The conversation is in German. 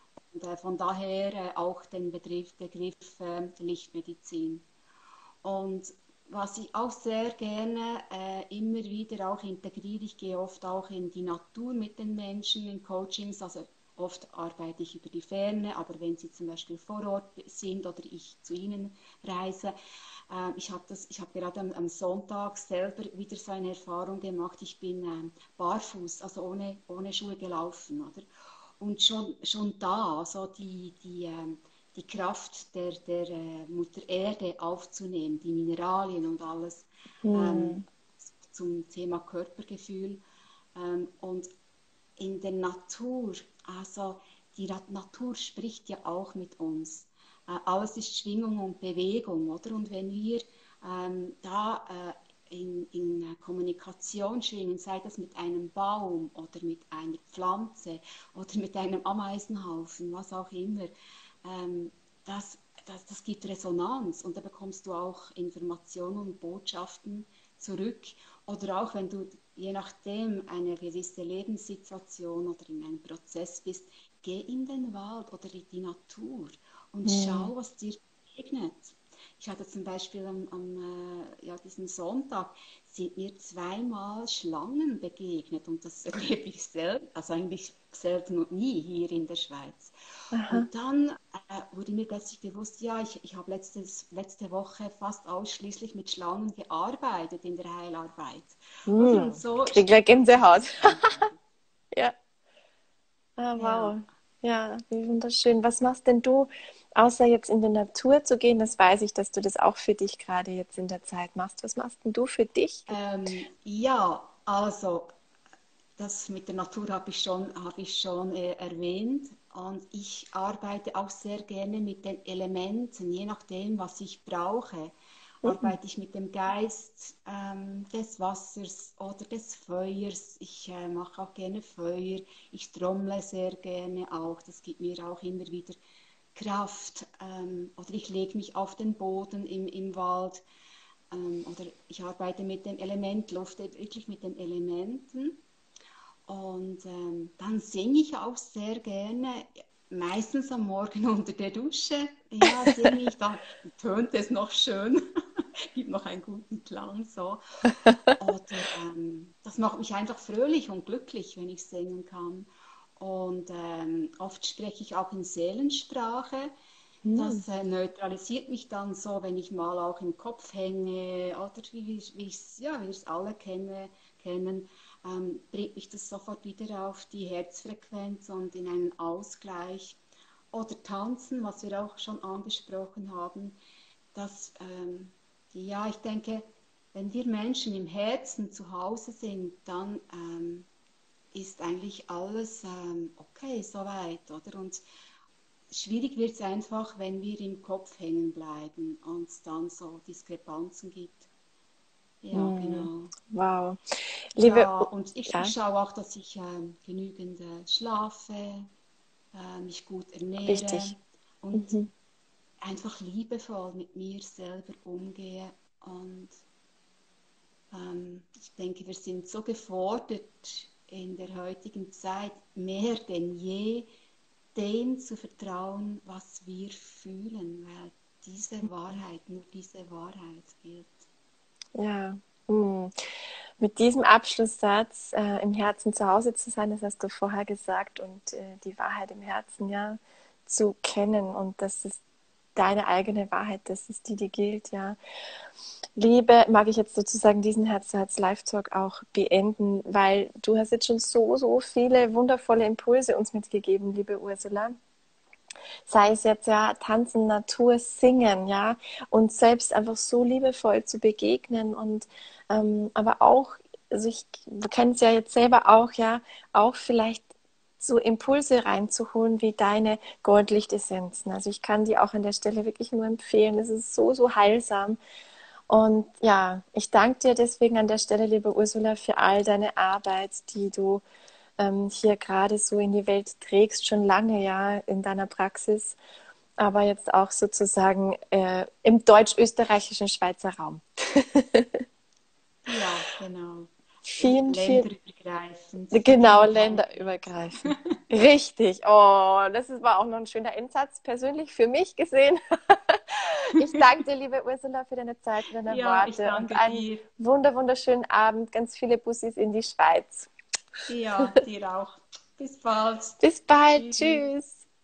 Und äh, von daher äh, auch den Begriff, Begriff äh, Lichtmedizin. Und was ich auch sehr gerne äh, immer wieder auch integriere, ich gehe oft auch in die Natur mit den Menschen in Coachings, also oft arbeite ich über die Ferne, aber wenn sie zum Beispiel vor Ort sind oder ich zu ihnen reise, äh, ich habe hab gerade am, am, Sonntag selber wieder so eine Erfahrung gemacht. Ich bin ähm, barfuß, also ohne, ohne Schuhe gelaufen. Oder? Und schon, schon da, so die, die, ähm, die Kraft der, der äh, Mutter Erde aufzunehmen, die Mineralien und alles mhm. ähm, zum Thema Körpergefühl. Ähm, und in der Natur, also die Natur spricht ja auch mit uns. Äh, alles ist Schwingung und Bewegung, oder? Und wenn wir ähm, da äh, in, in, Kommunikation schwingen, sei das mit einem Baum oder mit einer Pflanze oder mit einem Ameisenhaufen, was auch immer, ähm, das, das, das gibt Resonanz und da bekommst du auch Informationen und Botschaften zurück. Oder auch wenn du je nachdem eine gewisse Lebenssituation oder in einem Prozess bist, geh in den Wald oder in die Natur und ja. schau, was dir begegnet. Ich hatte zum Beispiel am, am äh, ja, diesem Sonntag sind mir zweimal Schlangen begegnet und das erlebe ich selten, also eigentlich selten und nie hier in der Schweiz. Aha. Und dann äh, wurde mir plötzlich bewusst, ja, ich, ich habe letzte Woche fast ausschließlich mit Schlangen gearbeitet in der Heilarbeit. Hm. Und so ich gleich Gänsehaut. ja. Ah, wow. Ja. Ja, wie wunderschön. Was machst denn du, außer jetzt in die Natur zu gehen? Das weiß ich, dass du das auch für dich gerade jetzt in der Zeit machst. Was machst denn du für dich? Ähm, ja, also das mit der Natur habe ich schon, habe ich schon äh, erwähnt. Und ich arbeite auch sehr gerne mit den Elementen, je nachdem, was ich brauche. Mhm. Arbeite ich mit dem Geist ähm, des Wassers oder des Feuers. Ich äh, mache auch gerne Feuer. Ich trommle sehr gerne auch. Das gibt mir auch immer wieder Kraft. Ähm, oder ich lege mich auf den Boden im, im Wald. Ähm, oder ich arbeite mit dem Element Luft, wirklich mit den Elementen. Und ähm, dann singe ich auch sehr gerne, meistens am Morgen unter der Dusche. Ja, singe ich, dann tönt es noch schön, gibt noch einen guten Klang so. Oder, ähm, das macht mich einfach fröhlich und glücklich, wenn ich singen kann. Und ähm, oft spreche ich auch in Seelensprache. Hm. Das äh, neutralisiert mich dann so, wenn ich mal auch im Kopf hänge oder wie, wie, ja, wie wir es alle kenne, kennen ähm, bringt mich das sofort wieder auf die Herzfrequenz und in einen Ausgleich. Oder tanzen, was wir auch schon angesprochen haben. Das, ähm, ja, ich denke, wenn wir Menschen im Herzen zu Hause sind, dann ähm, ist eigentlich alles ähm, okay soweit, oder? Und schwierig wird es einfach, wenn wir im Kopf hängen bleiben und es dann so Diskrepanzen gibt. Ja, mhm. genau. Wow. Liebe, ja, und ich ja. schaue auch, dass ich äh, genügend äh, schlafe, äh, mich gut ernähre Richtig. und mhm. einfach liebevoll mit mir selber umgehe. Und ähm, ich denke, wir sind so gefordert in der heutigen Zeit, mehr denn je, dem zu vertrauen, was wir fühlen, weil diese Wahrheit, nur diese Wahrheit gilt. Ja. Hm. Mit diesem Abschlusssatz, äh, im Herzen zu Hause zu sein, das hast du vorher gesagt, und äh, die Wahrheit im Herzen ja zu kennen und das ist deine eigene Wahrheit, das ist die, die gilt, ja. Liebe, mag ich jetzt sozusagen diesen Herz-zu-Herz-Live-Talk auch beenden, weil du hast jetzt schon so, so viele wundervolle Impulse uns mitgegeben, liebe Ursula sei es jetzt ja tanzen, Natur, singen, ja, und selbst einfach so liebevoll zu begegnen und ähm, aber auch, also ich kenne es ja jetzt selber auch, ja, auch vielleicht so Impulse reinzuholen wie deine Goldlichtessenzen. Also ich kann die auch an der Stelle wirklich nur empfehlen. Es ist so, so heilsam. Und ja, ich danke dir deswegen an der Stelle, liebe Ursula, für all deine Arbeit, die du ähm, hier gerade so in die Welt trägst, schon lange ja in deiner Praxis, aber jetzt auch sozusagen äh, im deutsch-österreichischen Schweizer Raum. ja, genau. Vielen, länderübergreifend. Genau, länderübergreifend. Richtig. Oh, das war auch noch ein schöner Endsatz, persönlich für mich gesehen. ich danke dir, liebe Ursula, für deine Zeit, für deine ja, Worte und einen dir. wunder, wunderschönen Abend. Ganz viele Bussis in die Schweiz. Ja, dir auch. Bis bald. Bis bald. Tschüss.